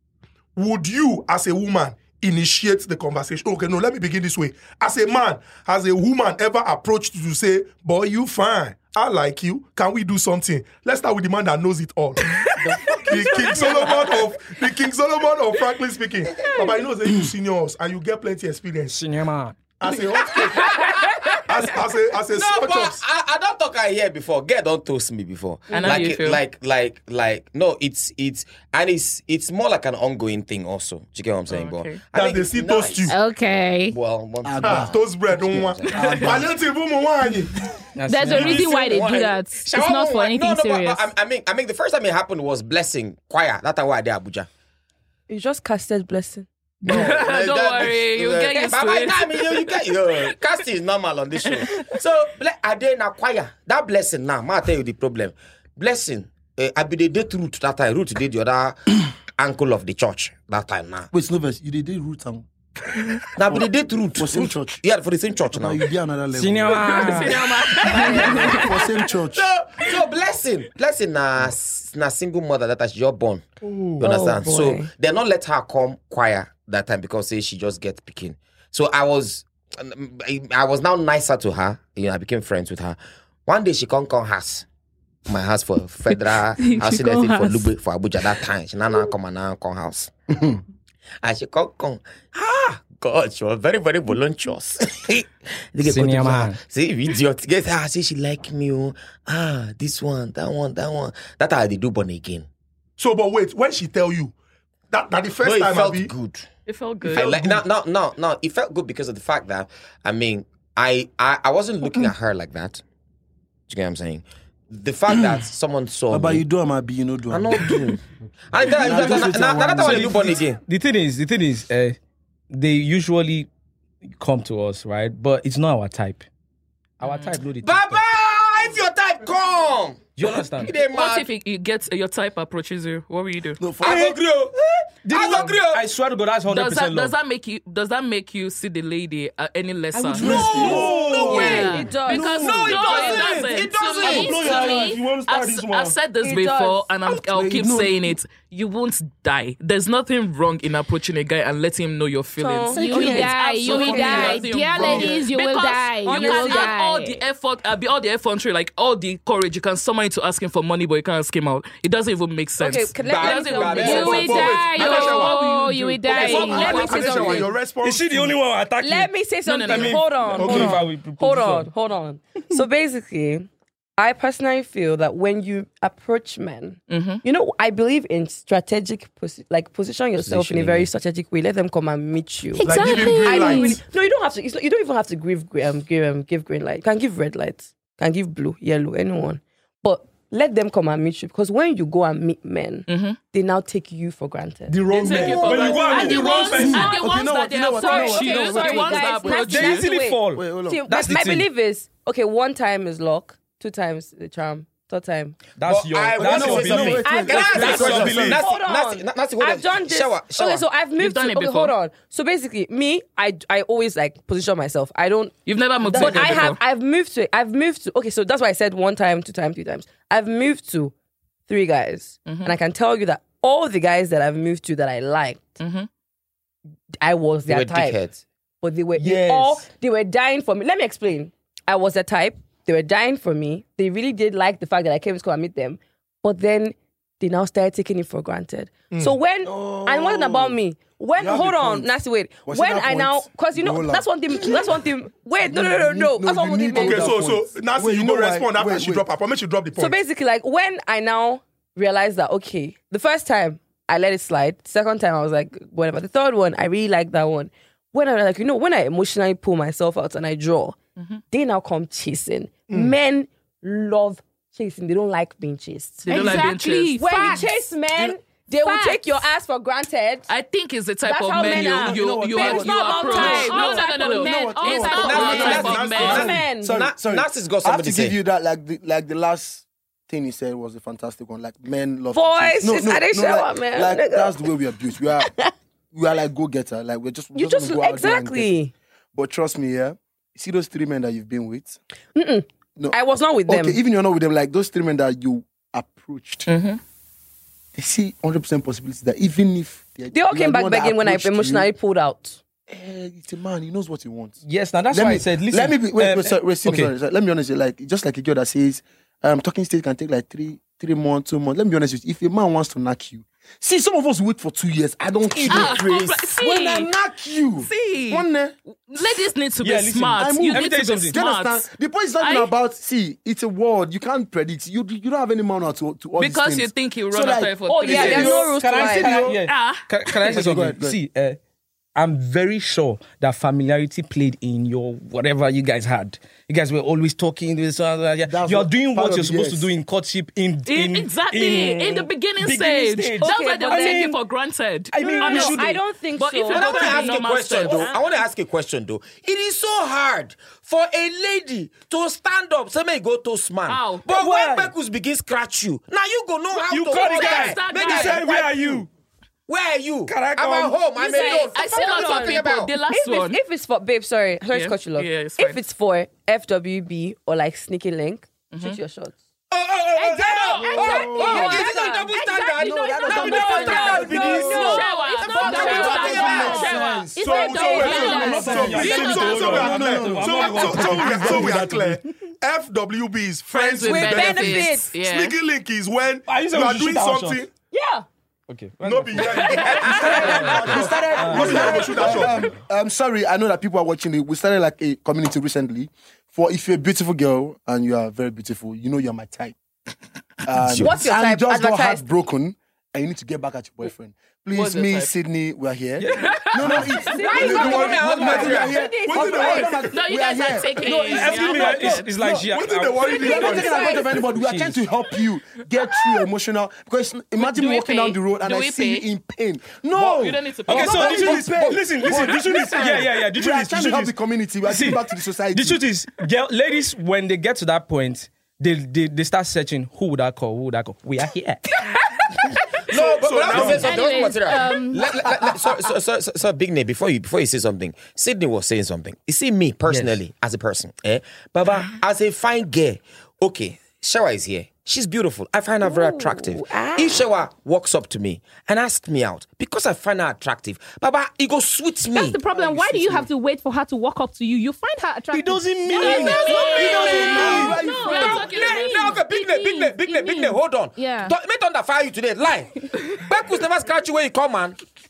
would you as a woman initiate the conversation okay no let me begin this way as a man has a woman ever approached you to say boy you fine i like you can we do something let's start with the man that knows it all the king solomon of the king solomon of frankly speaking baba you know say you seniors and you get plenty experience Cinema. as a hot as, as a as a No, small but chops I, I don't talk I hear before. Girl don't toast me before. I know how like, you it- feel. like, like, like, no, it's, it's, and it's, it's more like an ongoing thing also. Do you get what I'm saying, okay. boy? that they see toast you Okay. Well, one Ah, toast bread ah. don't want palliative woman why There's a reason why they do that. It's Shawarma not for one- anything no, no, but serious. I, I mean, I mean, the first time it happened was blessing choir. That time why I did Abuja. You just casted blessing. Don't worry, you'll get used by to my it. time, you, you get you. Casting is normal on this show. So ble- I did in a choir. That blessing now, ma I tell you the problem. Blessing, uh, I be the date root that time. Root did the other uncle of the church that time now. Wait, Snoopers, you did do root and Now be the date root for same church. Yeah, for the same church now. Now you did another level. for same church. So, so blessing, blessing na na single mother that time she just born. You understand? Oh, so boy. they not let her come choir that time because say she just get picking. So I was I I was now nicer to her. You know, I became friends with her. One day she come come house. My house for federal She housing come estate for house. Lube for Abuja that time. She now now come and now come house. and she come come. Ah, God, she was very, very voluptuous. Senior man. See, idiot. Get ah, say she like me. oh. Ah, this one, that one, that one. That how they do born again. So, but wait, when she tell you that, that the first No, it time felt Abi- good. It felt good. I like, no, no, no, no. It felt good because of the fact that I mean, I I, I wasn't looking at her like that. Do you get what I'm saying? The fact that someone saw But me. you do, my be, you know, do. I'm not doing. And that, that, Nah, that, just wait that, till that, I that one want. you born again. the thing is, the thing is, uh, they usually come to us, right? But it's not our type. Our type, no, the Baba, if your type come, You understand? you dey What mad. if you, you get your type approaches you? What will you do? No, for I go gree o. I go gree I o. swear to God, that's hundred Does that percent love. does that make you does that make you see the lady uh, any lesser? would no, No, no way. It does. Because No, it doesn't. It doesn't. To me- Blow to me, You want to I've, start this s- one? I've said this It before, does. and I'm, I'll keep saying it. You won't die. There's nothing wrong in approaching a guy and letting him know your feelings. So- You will It's die. You will absolutely die. nothing Dear wrong. ladies, you because will die. You you will can have die. all the effort, uh, be all the effort, like all the courage. You can summon him to ask him for money, but you can't ask him out. It doesn't even make sense. Okay, can- let Bad, me bad, bad. tell you. You But- will but wait, die. Natasha, what Oh, will you you do? will die. Okay, so Let me say Anisha, something. your response Is she the only one attacking? Let me say No, no, something. no, no. Hold on. Okay, if I Hold will on. propose Hold on. something. Hold on. So basically, I personally feel that when you approach men, Mm-hmm. you know, I believe in strategic, posi- like position yourself in a very strategic way. Let them come and meet you. Like giving Exactly. green I lights. don't really- no, you don't have to. It's not, you don't even have to give gre- um, give um, give green light. You can give red light. You Can give blue, yellow, anyone. But let them come and meet you because when you go and meet men, Mm-hmm. they now take you for granted. the wrong Take it man. for When you go and granted. meet And the the wrong ones- person. and the Okay, ones you know that what? they You know are what? You know sorry what? to, You know what? the ones guys, that that's approach the you. they easily way. fall. Wait, hold on. See, That's my, my the thing. belief is okay. One time is luck. Two times the charm. Third time. That's But your. I That's want to your say something. belief. I've Can I ask you That's a your question? belief. Nasty, Hold on. nasty, na- nasty, hold I've on. done this. Shower, shower. Okay, so I've moved. done to- it okay, before. hold on. So basically, me, I I always like position myself. I don't. You've never moved to a But girl I before. have. I've moved to. I've moved to. Okay, so that's why I said one time, two times, three times. I've moved to three guys, Mm-hmm. and I can tell you that all the guys that I've moved to that I liked, Mm-hmm. I was They their were type dickheads. but they were they Yes. all they were dying for me. Let me explain. I was the type they were dying for me. They really did like the fact that I came to school and meet them, but then they now started taking it for granted. So when and wasn't about me. When Mm. Oh. You have hold a on, point. Nancy, wait. Was it when that I now point? because you know Roll that's out. one thing. That's one thing. Wait, no, no, no, no. No, that's you one thing. need to meant. Okay, that so point. so Nancy, Wait, you you don't know why? respond after Wait, she wait. drop her. But make she drop the point. So basically, like when I now realized that, okay, the first time I let it slide. Second time I was like, whatever. The third one, I really like that one. When I like, you know, when I emotionally pull myself out and I draw, they now come chasing. Mm. Men love chasing. They don't like being chased. They don't like being Exactly. chased. When Facts. you chase men, they Facts. will take your ass for granted. I think it's the type That's of how men men you are. you You know what? you, Babe, are- it's you not about approach. time. No, no, no, no, no. All type no. of men, all It's not type all of men. type of All men. men. Sorry, Na- sorry. Nas has got I have something to to give say. you that. Like the, like the last thing he said was a fantastic one. Like men love Boys, to chase. it's- I didn't share like, what, man. Like Nigga. that's the way we are built. We are we are like go getter. Like we're just we You just, just wanna go out there and get it. exactly. But trust me, yeah. You see those three men that you've been with. No, I was not with them. Okay, even you're not with them, like those three men that you approached, Mm-hmm. they see 100% possibility that even if they all came back begging when I emotionally pulled out. Eh, it's a man, he knows what he wants. Yes, now that's let why me, I said. Listen, let me be, wait, um, wait, sorry, wait, Simi, okay. sorry, sorry, let me honest, you, like just like a girl that says, um, talking stage can take like three, three months, two months. Let me be honest with you, if a man wants to knock you, see, some of us wait for two years. I don't care. Ah, compli- see. when I knock you, See. one day, Ladies need to be Yeah, listen, smart. I You move. need to be Everything is Do you smart. understand? The point is not even I- about see. It's a world you can't predict. You you don't have any manual to to all these Because things. you think he'll So, run like, after you for oh, three yeah, days. there's no rules Can to I say, it. can I, yeah. Ah. can, can I say go something? ahead, go ahead. See, uh, I'm very sure that familiarity played in your whatever you guys had. You guys were always talking. This, uh, uh, yeah. That's You're what- doing part what of you're the supposed yes. to do in courtship. In, I- in exactly in, the beginning, stage, that's Okay, why they but will take then- it for granted. I mean, No, no, we no, shouldn't. I don't think But so. if you But I go want to to the ask a normal question steps. though. I want to ask a question though. It is so hard for a lady to stand up. Say may go toast man. How? But Why? when Bekus begin scratch you, now you go know how You to call the protest. guy. Start Make guy. the guy Say, wipe you? Where are you? Can I come? I'm at home. I'm Listen, alone. I see What you lots of talking people. about? The last if one. It's, if it's for babe, sorry, sorry Yeah. to cut you love. Yeah, it's if fine. it's for FWB or like sneaky link, shoot your shots. Oh, oh, oh, oh, Mm-hmm. Exactly, oh, oh, exactly, oh, you this is understand. not double Exactly, standard. no, it's not Now we double double standard. standard. be No, this. no. Shower, It's no not double double standard. standard. Shower. It's It's So, not so, double wait, standard. so, so, so, Yeah, no, so, so we are clear. no, no, no, So, I'm not so, going so to- we are- so we are clear. FWB is friends with with benefits. benefits. Yeah. Sneaky link is when I used you to are shoot doing our something. shot. Yeah. Okay. No be here. We started. No be here. Go shoot that shot. Uh, Um, I'm sorry. I know that people are watching it. We started like a community recently. For if you're a beautiful girl and you are very beautiful, you know you're my type. And What's your I'm type? just got Advertise. heartbroken, and you need to get back at your boyfriend. Please, What's your me, type? Sydney, we're here. No, no, it's, Why you not coming out? we are here. What did they No, you We are guys are here. taking No, it's- it. Yeah. Excuse me, it's, it's like she. What did they worry We are not me? taking advantage of anybody. We are trying to help you get through emotional. Because imagine Do me we walking pay? down the road and Do I we see pay? you in pain. No, You don't need to pay. Okay, so Nobody the truth is, compared. listen, listen, the truth is, yeah, yeah, yeah. The We truth are is, the trying to truth help is- the community. We are See, giving back to the society. The truth is, girl, ladies, when they get to that point, they, they, they start searching, who would I call? Who would I call? We are here. No, but, but I have to now- say something. Anyways, Anyways, material. um, Let- let- let- so, so, so, so, so, Big Nate, before you before you say something, Sydney was saying something. You see, me personally, as a person, eh, Baba, Uh-huh. as a fine girl, okay, Shewa is here. She's beautiful. I find her very attractive. ah. If Shewa walks up to me and asks me out because I find her attractive, Baba, it goes sweet me. That's the problem. Why do you have to wait for her to walk up to you? You find her attractive. It doesn't mean. It doesn't mean. It doesn't mean. No, No, we're No, talking no, about- no, okay, big It name, big means, name, big it name, big means. name. Hold on. Yeah. Don't, make thunder fire you today. Lie. Backwards never scratch you where you come, man.